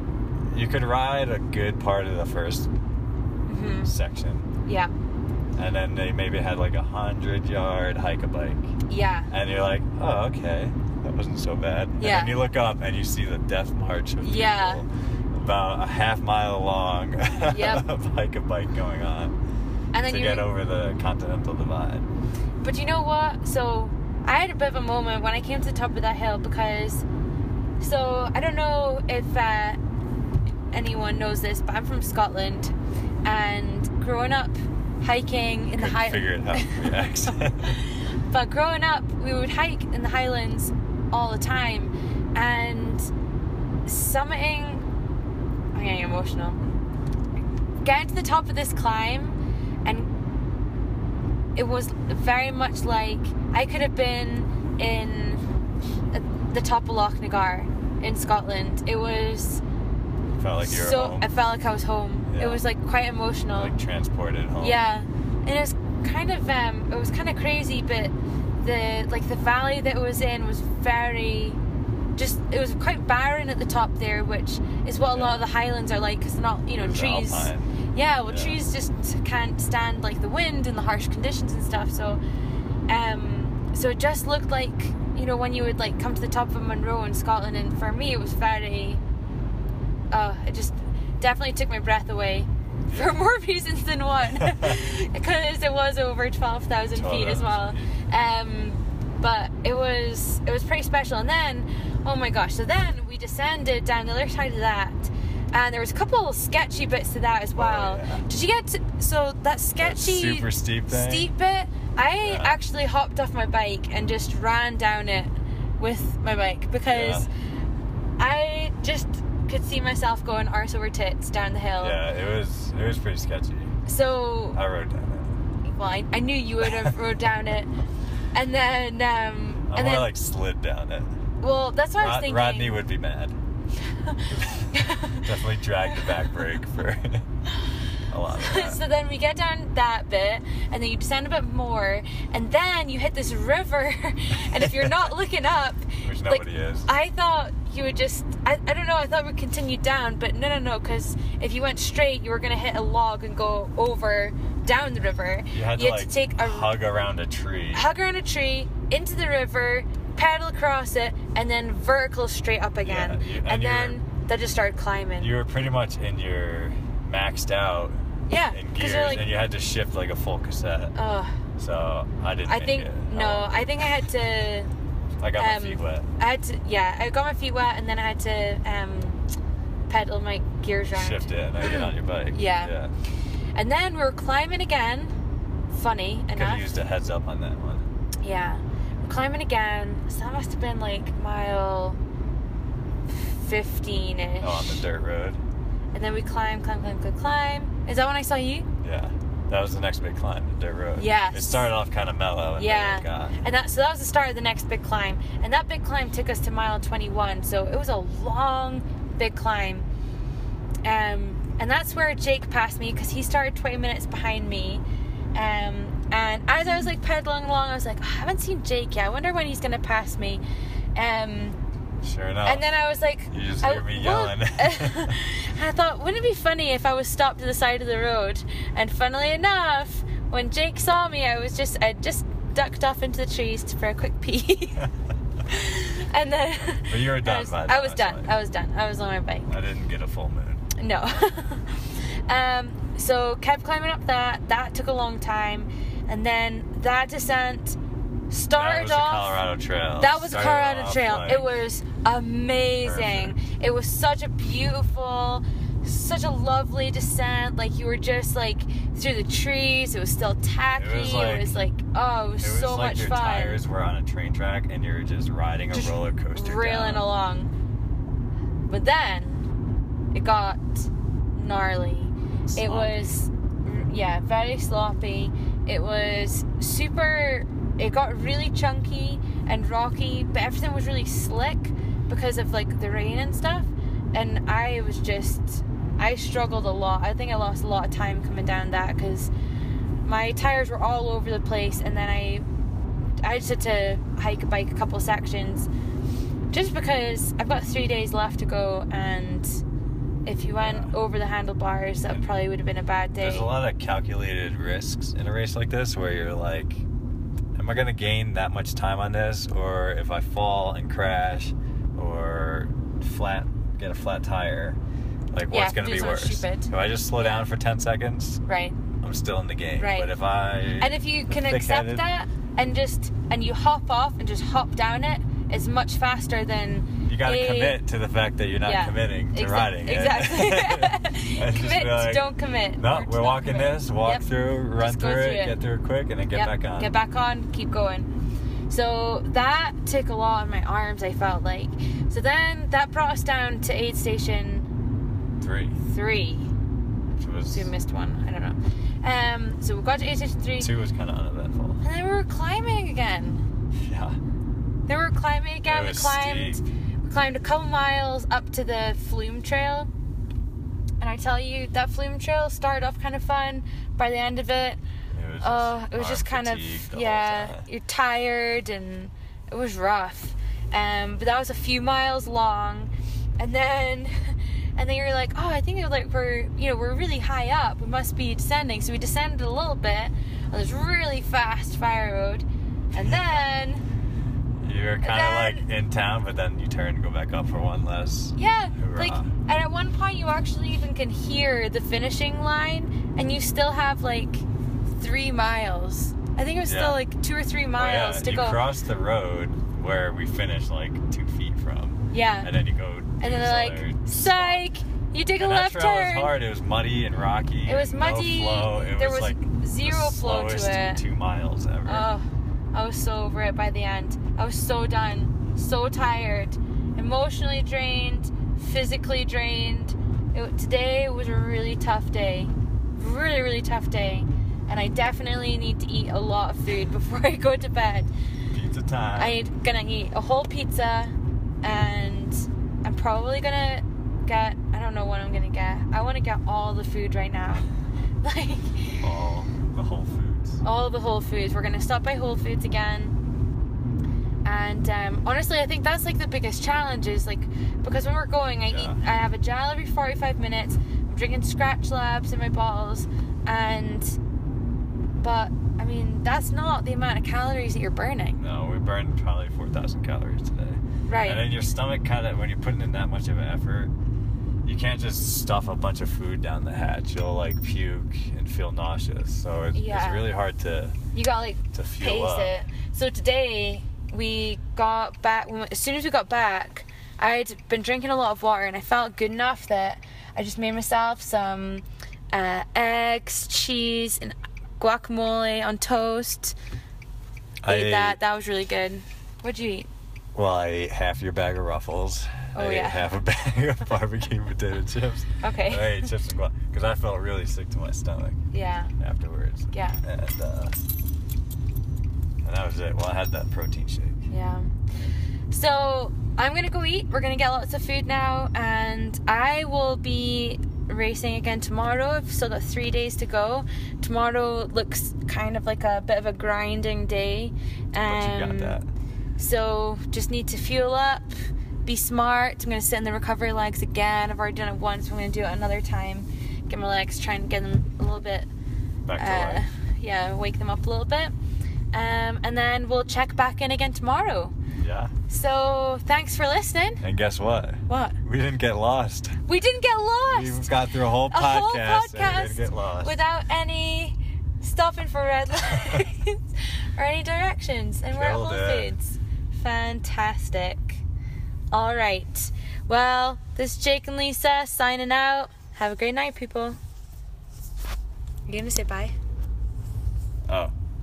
you could ride a good part of the first hmm Mm-hmm. section, Yeah, and then they maybe had like a hundred yard hike a bike, yeah, and you're like, oh okay, that wasn't so bad. Yeah. And then you look up and you see the death march of Yeah. people, about a half mile long Yep. hike a bike going on and then to you get over the continental divide. But you know what? So I had a bit of a moment when I came to the top of that hill because, so I don't know if uh, anyone knows this, but I'm from Scotland, and growing up hiking in the Couldn't high. figure it out from your accent. but growing up, we would hike in the Highlands all the time, and summiting. I'm getting emotional. Getting to the top of this climb, and it was very much like I could have been in at the top of Loch Nagar in Scotland. It was Felt like you were so. home, I felt like I was home. Yeah. It was like quite emotional. like transported home. Yeah, and it was kind of um, it was kind of crazy, but the like the valley that it was in was very, just it was quite barren at the top there, which is what a lot of the highlands are like, because they're not you know It was trees. alpine. Yeah, well, Yeah. trees just can't stand like the wind and the harsh conditions and stuff. So, um, so it just looked like you know when you would like come to the top of Monroe in Scotland, and for me it was very. Uh, it just definitely took my breath away for more reasons than one, because it was over twelve thousand feet as 12,000 well. Um, but it was it was pretty special. And then, oh my gosh! So then we descended down the other side of that, and there was a couple sketchy bits to that as well. Oh, yeah. Did you get to, so that That sketchy super steep thing. steep bit? I Yeah. actually hopped off my bike and just ran down it with my bike Yeah. because I just could see myself going arse over tits down the hill. Yeah, Uh, it was it was pretty sketchy. So I rode down well, I, I knew you would have rode down it, and then um, it. I and more then like slid down it. well, that's what I was Rod- thinking. Rodney would be mad. Definitely dragged the back brake for a lot of that. so then we get down that bit and then you descend a bit more and then you hit this river and if you're not looking up Which like, nobody is. i thought you would just I, I don't know i thought we'd continue down but no no no because if you went straight you were gonna hit a log and go over down the river You had to like take a hug around a tree. hug around a tree into the river pedal across it and then vertical straight up again Yeah, you- and, and you then were that just started climbing. You were pretty much in your maxed out yeah, in because gears, you're like, and you had to shift like a full cassette. oh, so I didn't. I make think it. no, Oh, I think I had to. I got um, my feet wet. I had to, yeah, I got my feet wet and then I had to um, pedal my gears around. Shift it and then get on your bike. Yeah. Yeah. And then we were climbing again. Funny Could have enough. used a heads up on that one. Yeah. We're climbing again. So that must have been like mile 15 ish. Oh, on the dirt road. And then we climb, climb, climb, climb, climb. Is that when I saw you? Yeah. That was the next big climb, the dirt road. Yes. It started off kind of mellow. And Then Yeah. it got, And that so that was the start of the next big climb. And that big climb took us to mile 21. So it was a long big climb. Um and that's where Jake passed me cuz he started 20 minutes behind me. Um and as I was like pedaling along, I was like, "Oh, I haven't seen Jake yet. I wonder when he's going to pass me. Um sure enough. And then I was like, Oh. You just I- hear me well- yelling. and I thought, wouldn't it be funny if I was stopped to the side of the road? And funnily enough, when Jake saw me, I was just I just ducked off into the trees to- for a quick pee. and then. But you were done I was, by I then, was I done. saw you. I was done. I was on my bike. I didn't get a full moon. No. um, so kept climbing up that. That took a long time, and then that descent that started was the off. Colorado Trail. That was a Started Colorado off, Trail. like- it was amazing. It was such a beautiful, such a lovely descent. Like you were just like through the trees. It was still tacky. It was like, like- oh, it was, It was so like much your fun. tires were on a train track and you're just riding a Just roller coaster. Reeling down. along. But then it got gnarly. It Sloppy. was yeah, very sloppy. It was super it got really chunky and rocky, but everything was really slick because of like the rain and stuff. And I was just I struggled a lot. I think I lost a lot of time coming down that cuz my tires were all over the place and then I I just had to hike a bike a couple sections just because I've got three days left to go and if you went Yeah. over the handlebars that And probably would have been a bad day. There's a lot of calculated risks in a race like this where you're like, am I going to gain that much time on this? Or if I fall and crash or flat, get a flat tire, like Yeah, what's if going to you be do worse? something stupid. If I just slow down for 10 seconds, Right. I'm still in the game. Right. But if I. And if you am can accept thick-headed, that and just and you hop off and just hop down it, it's much faster than You got to a- commit to the fact that you're not eh, Yeah. committing to Exa- riding. it. Exactly. And just be commit, like, don't commit. No, Or we're don't walking commit. this, walk Yep. through, run Just through go it, through it. get through it quick, and then get Yep, back on. Get back on, keep going. So that took a lot on my arms, I felt like. So then that brought us down to aid station Three. three. Which was, So we missed one, I don't know. Um, so we got to aid station three, two was kind of uneventful. and then we were climbing again. Yeah. Then we were climbing again. it We was climbed, steep. we climbed a couple miles up to the flume trail. And I tell you, that flume trail started off kind of fun. By the end of it, It was just, Oh, it was arm just kind of fatigue the whole yeah. time. You're tired and it was rough. Um, but that was a few miles long, and then and then you're like, oh, I think it was like we're you know we're really high up. We must be descending. So we descended a little bit on this really fast fire road, and then You were kind of then- like in town, but then you turn and go back up for one less. yeah, Hurrah. like and at one point you actually even can hear the finishing line, and you still have like three miles. I think it was Yeah. still like two or three Oh, yeah, miles to you go. cross the road where we finished like two feet from, yeah. and then you go. And then they're like, psych, you take a And left that trail turn. was hard. It was muddy and rocky. It was no muddy. flow. It there was, was, like zero the flow to slowest it. Two miles ever. Oh, I was so over it by the end. I was so done, so tired, emotionally drained, physically drained. It, today was a really tough day, really really tough day, and I definitely need to eat a lot of food before I go to bed. Pizza time. I'm gonna eat a whole pizza, and I'm probably gonna get. I don't know what I'm gonna get. I want to get all the food right now, like all the Whole Foods. all the Whole Foods. We're gonna stop by Whole Foods again. And um, honestly, I think that's like the biggest challenge is like because when we're going, I Yeah. eat. I have a gel every 45 minutes. I'm drinking Scratch Labs in my bottles, and but I mean that's not the amount of calories that you're burning, No, we burned probably 4,000 calories today. right? And then your stomach kind of, when you're putting in that much of an effort, you can't just stuff a bunch of food down the hatch. You'll like puke and feel nauseous. So it, Yeah. it's really hard to. You got like To fuel pace up. it. So today we got back. when- As soon as we got back, I'd been drinking a lot of water, and I felt good enough that I just made myself some uh, eggs, cheese, and guacamole on toast. I ate that. That was really good. What'd you eat? Well, I ate half your bag of Ruffles. Oh, I yeah. ate half a bag of barbecue potato chips. Okay. I ate chips and guac because I felt really sick to my stomach Yeah. afterwards. Yeah. And uh, and that was it. Well, I had that protein shake. Yeah. So I'm gonna go eat. We're gonna get lots of food now, and I will be racing again tomorrow. I've still got three days to go. Tomorrow looks kind of like a bit of a grinding day. but you got Um, that. So just need to fuel up, be smart. I'm gonna sit in the recovery legs again. I've already done it once. I'm gonna do it another time. Get my legs, try and get them a little bit Back to uh, life. yeah, wake them up a little bit. Um, and then we'll check back in again tomorrow. Yeah. So thanks for listening. And guess what? What? We didn't get lost. We didn't get We lost. got through a whole A podcast, whole and we podcast didn't get lost. without any stopping for red lights or any directions. And we're at Killed Whole it. Foods. Fantastic. All right. Well, this is Jake and Lisa signing out. Have a great night, people. You gonna say bye? oh.